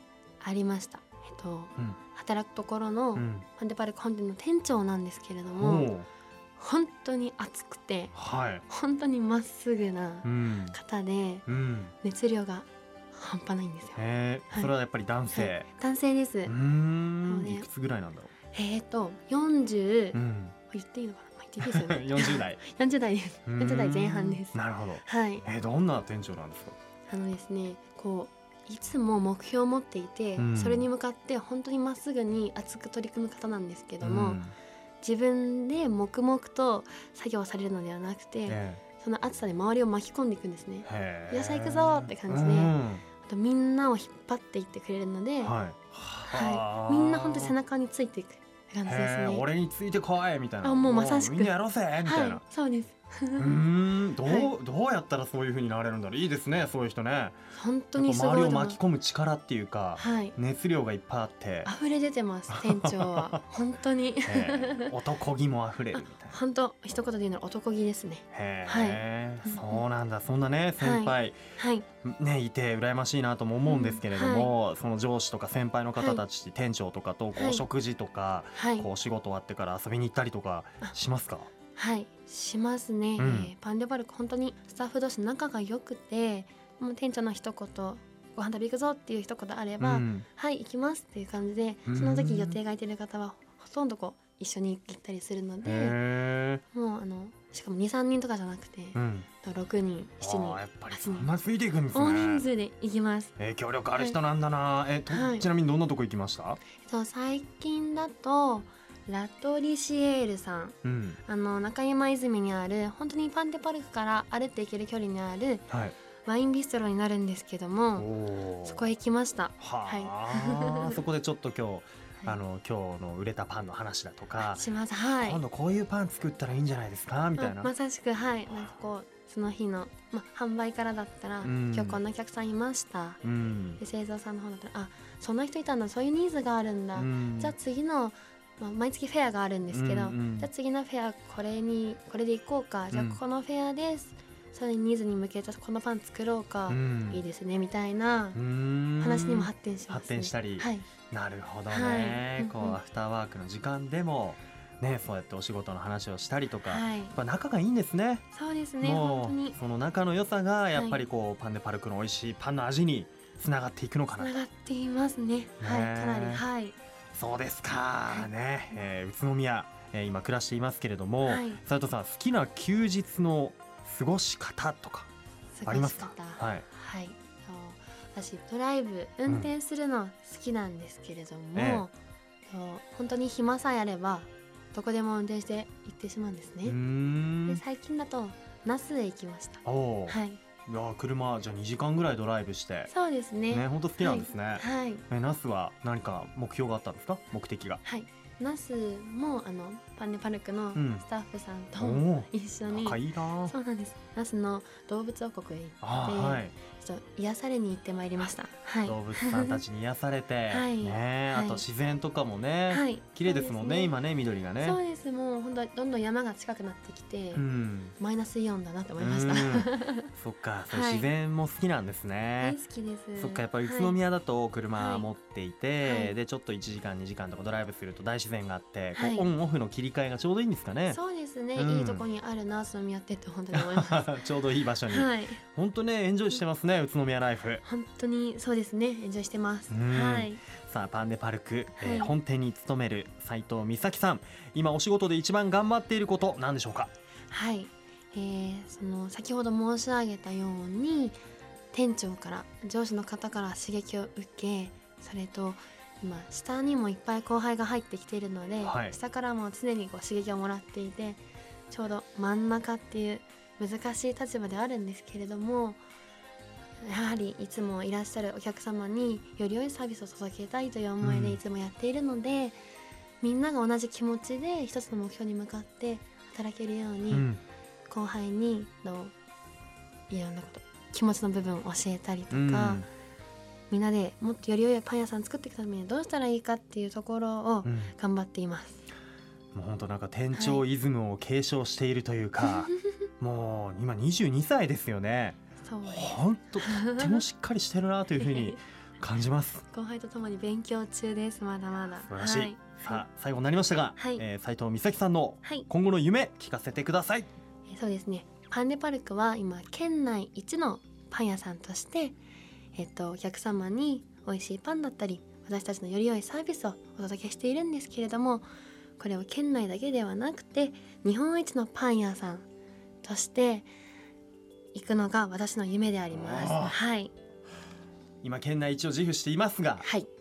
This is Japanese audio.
ありましたえっと、うん働くところの、うフんァンデパルク本店の店長なんですけれども、もう本当に熱くてはい、本当にまっすぐなうん方でうん熱量が半端ないんですよ、へえはいそれはやっぱり男性、は男性です、うーん、そうねいくつぐらいなんだろえっと40、う、うん、 言っていいのかな、まあ、言っていいですよね40代40代ですうーん40代前半ですなるほどはいえー、どんな店長なんですかあのですねこういつも目標を持っていて、うんそれに向かって本当にまっすぐに熱く取り組む方なんですけどうも、ん自分で黙々と作業されるのではなくて、えその熱さで周りを巻き込んでいくんですねえへえよっしゃ行くぞって感じでうんあとみんなを引っ張っていってくれるので、はい、はい、みんな本当に背中中についていく感じですへえね俺についてこいみたいなあもうまさしくみんなやろうぜみたいな、はいそうですうーんどう、はどうやったらそういう風になれるんだろういいですねそういう人ね本当にすごやっいぱ周りとを思う巻き込む力っていうか、はい熱量がいっぱいあって、溢れ出てます店 長は本当にええ男気もあふれるみたいな本当一言で言うなら男気ですねへえ、はいそうなんだそんなね先輩、はいねいて羨ましいなとも思うんですけれども、その上司とか先輩の方たち、店長とかとこう、はい食事とか、はいこう仕事終わってから遊びに行ったりとかしますかはいしますね、うんえーパンデバルク本当にスタッフ同士仲が良くてもう店長の一言ご飯食べ行くぞっていう一言あれば、うんはい行きますっていう感じでうんその時予定が空いてる方はほとんどこう一緒に行ったりするのでへえ、もうあのしかも23人とかじゃなくてうん、 6人あ7ーや人っぱりそんなついていくんです大人ね数で行きます。影響力ある人なんだな、えとはいちなみにどんなとこ行きました、そう最近だとラトリシエールさんうんあの中山泉にある本当にパンデパルクから歩いて行ける距離にあるはい、ワインビストロになるんですけどもおーそこへ行きましたはあ、は いそこでちょっと今日、はいあの今日の売れたパンの話だとか、しますはい今度こういうパン作ったらいいんじゃないですかみたいな、ままさしくはいなんかこうその日の、ま、販売からだったら、うん今日こんなお客さんいましたうんで製造さんの方だったらあそんな人いたんだそういうニーズがあるんだ、うんじゃあ次の、まあ、毎月フェアがあるんですけど、うんうんじゃあ次のフェアこれにこれで行こうかじゃあうんこのフェアです、それにニーズに向けたこのパン作ろうか、うんいいですねみたいなうん話にも発展します、ね、発展したりはいなるほどはいね、うんこううんアフターワークの時間でもねそうやってお仕事の話をしたりとか、やはいっぱ仲がいいんですねそうですね本も当にうその仲の良さがやっぱりこう、パンデパルクの美味しいパンの味につながっていくのかつなながっていますねはいねかなりはいそうですかいね、えー宇都宮、えー今暮らしていますけれども、はい斉藤さん好きな休日の過ごし方とか過ごし方ありますか、はい、はい、あの私ドライブ運転するの好きなんですけれども、そう本当に暇さえあればどこでも運転して行ってしまうんですうーね、でん最近だと那須へ行きましたおお、い、はいや車じゃあ2時間ぐらいドライブしてそうですねね本当好きなんですね、はいえナスは何か目標があったんですか目的がはい那須もあのパンネパルクうのんスタッフさんおとお一緒に、仲いいなそうなんです那須の動物王国へ行って、あーはいちょっと癒されに行ってまいりましたはい動物さんたちに癒されて、 はいねあはとい自然とかもね、はい綺麗ですもんねそう今ね緑がでねすそうですもう本当どんどん山が近くなってきて、んマイナスイオンだなと思い ました、うんそっか、そういうはい自然も好きなんです大ね好きですそっかやっぱり宇都はい宮だとは車い持っていて、はいでちょっと1時間2時間とかドライブすると大自然があって、こうはいオンオフの切り替えがちょうどいいんですかねそうですね、うんいいとこにあるな宇都宮ってって本当に思い ますはちょうどいい場所に、いほんとねエンジョイしてますね宇都宮ライフ本当にそうですねエンジョイしてますうんはいさあパンデパルク、えーはい本店に勤める斉藤美咲さん今お仕事で一番頑張っていることなんでしょうかはい、えーその先ほど申し上げたように店長から上司の方から刺激を受けそれと今下にもいっぱい後輩が入ってきているので、はい下からも常にこう刺激をもらっていてちょうど真ん中っていう難しい立場ではあるんですけれどもやはりいつもいらっしゃるお客様により良いサービスを届けたいという思いでうんいつもやっているので、みんなが同じ気持ちで一つの目標に向かって働けるように、うん後輩にのいろんなこと気持ちの部分を教えたりとか、うんみんなでもっとより良いパン屋さん作っていくためにはどうしたらいいかっていうところをうん頑張っています。もう本当なんか店長イズムを継承しているというか、 もう今22歳ですよねそうです本当とってもしっかりしてるなというふうに感じます後輩とともに勉強中ですまだまだ。素晴らしいはいさあ最後になりましたが、はいえー斉藤美咲さんのはい、今後の夢聞かせてくださいえそうですねパンデパルクは今県内一のパン屋さんとして、えっと、お客様に美味しいパンだったり私たちのより良いサービスをお届けしているんですけれどもこれを県内だけではなくて日本一のパン屋さんとして行くのが私の夢であります。あーはい、今県内一を自負していますがはい、